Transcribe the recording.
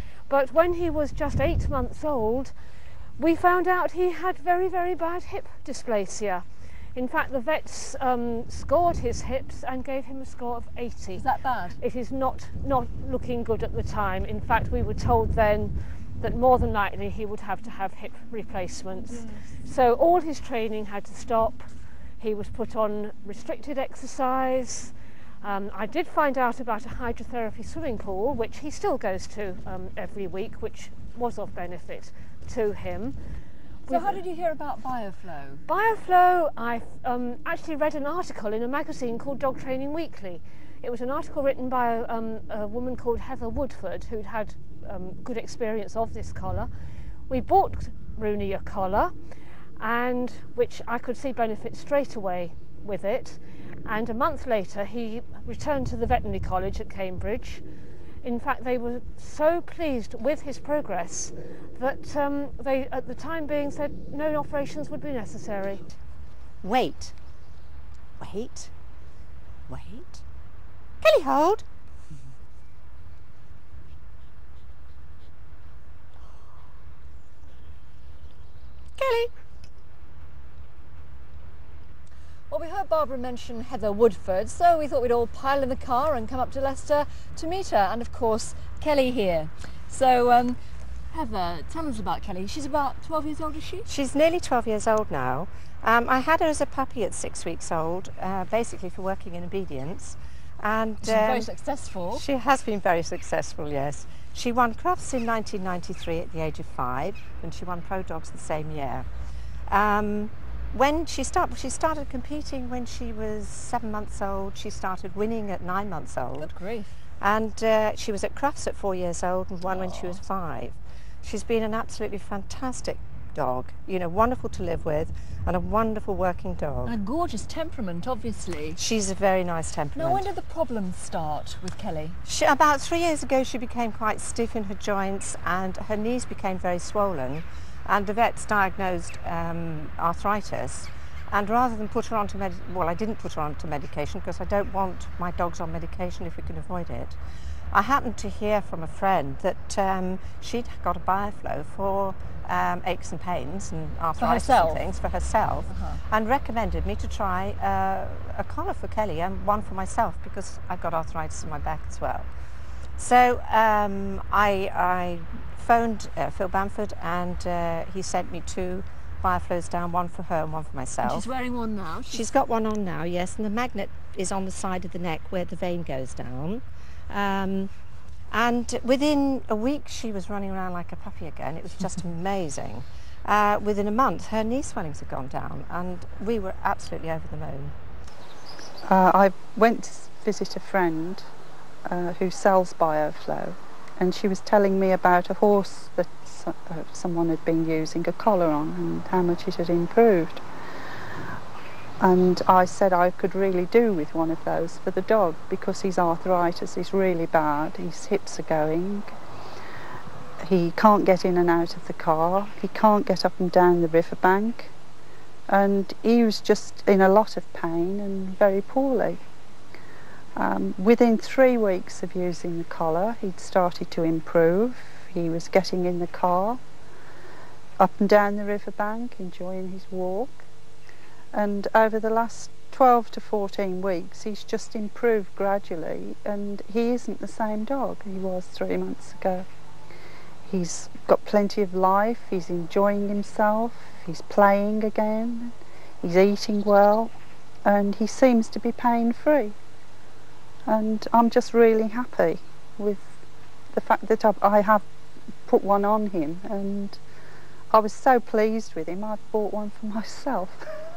But when he was just eight months old, we found out he had very, very bad hip dysplasia. In fact, the vets um, scored his hips and gave him a score of 80. Is that bad? It is not, not looking good at the time. In fact, we were told then that more than likely he would have to have hip replacements. So all his training had to stop. He was put on restricted exercise. Um, I did find out about a hydrotherapy swimming pool, which he still goes to um, every week, which was of benefit to him. So how did you hear about Bioflow? Bioflow, I um, actually read an article in a magazine called Dog Training Weekly. It was an article written by a, um, a woman called Heather Woodford who'd had um, good experience of this collar. We bought Rooney a collar and which I could see benefits straight away with it and a month later he returned to the veterinary college at Cambridge in fact, they were so pleased with his progress that um, they, at the time being, said no operations would be necessary. Wait. Wait. Wait. Kelly, hold. Kelly. Well, we heard Barbara mention Heather Woodford, so we thought we'd all pile in the car and come up to Leicester to meet her. And of course, Kelly here. So, um, Heather, tell us about Kelly. She's about 12 years old, is she? She's nearly 12 years old now. Um, I had her as a puppy at six weeks old, uh, basically for working in obedience. And she's um, very successful. She has been very successful, yes. She won Crufts in 1993 at the age of five, and she won Pro Dogs the same year. Um, when she started, she started competing when she was seven months old. She started winning at nine months old. Good grief. And uh, she was at Crufts at four years old and won Aww. when she was five. She's been an absolutely fantastic dog, you know, wonderful to live with and a wonderful working dog. And a gorgeous temperament, obviously. She's a very nice temperament. Now, when did the problems start with Kelly? She, about three years ago, she became quite stiff in her joints and her knees became very swollen and the vets diagnosed um, arthritis and rather than put her onto med well I didn't put her onto medication because I don't want my dogs on medication if we can avoid it I happened to hear from a friend that um, she'd got a bioflow for um, aches and pains and arthritis and things for herself uh -huh. and recommended me to try uh, a collar for Kelly and one for myself because I've got arthritis in my back as well. So um, I, I, phoned uh, Phil Bamford and uh, he sent me two bioflows down, one for her and one for myself. And she's wearing one now? she's... she's got one on now, yes, and the magnet is on the side of the neck where the vein goes down. Um, and within a week she was running around like a puppy again. It was just amazing. Uh, within a month her knee swellings had gone down and we were absolutely over the moon. Uh, I went to visit a friend uh, who sells Bioflow, and she was telling me about a horse that uh, someone had been using a collar on and how much it had improved. And I said I could really do with one of those for the dog because his arthritis is really bad, his hips are going, he can't get in and out of the car, he can't get up and down the riverbank, and he was just in a lot of pain and very poorly. Um, within three weeks of using the collar, he'd started to improve. He was getting in the car, up and down the riverbank, enjoying his walk. And over the last 12 to 14 weeks, he's just improved gradually, and he isn't the same dog he was three months ago. He's got plenty of life, he's enjoying himself, he's playing again, he's eating well, and he seems to be pain free and I'm just really happy with the fact that I've, I have put one on him. And I was so pleased with him I've bought one for myself.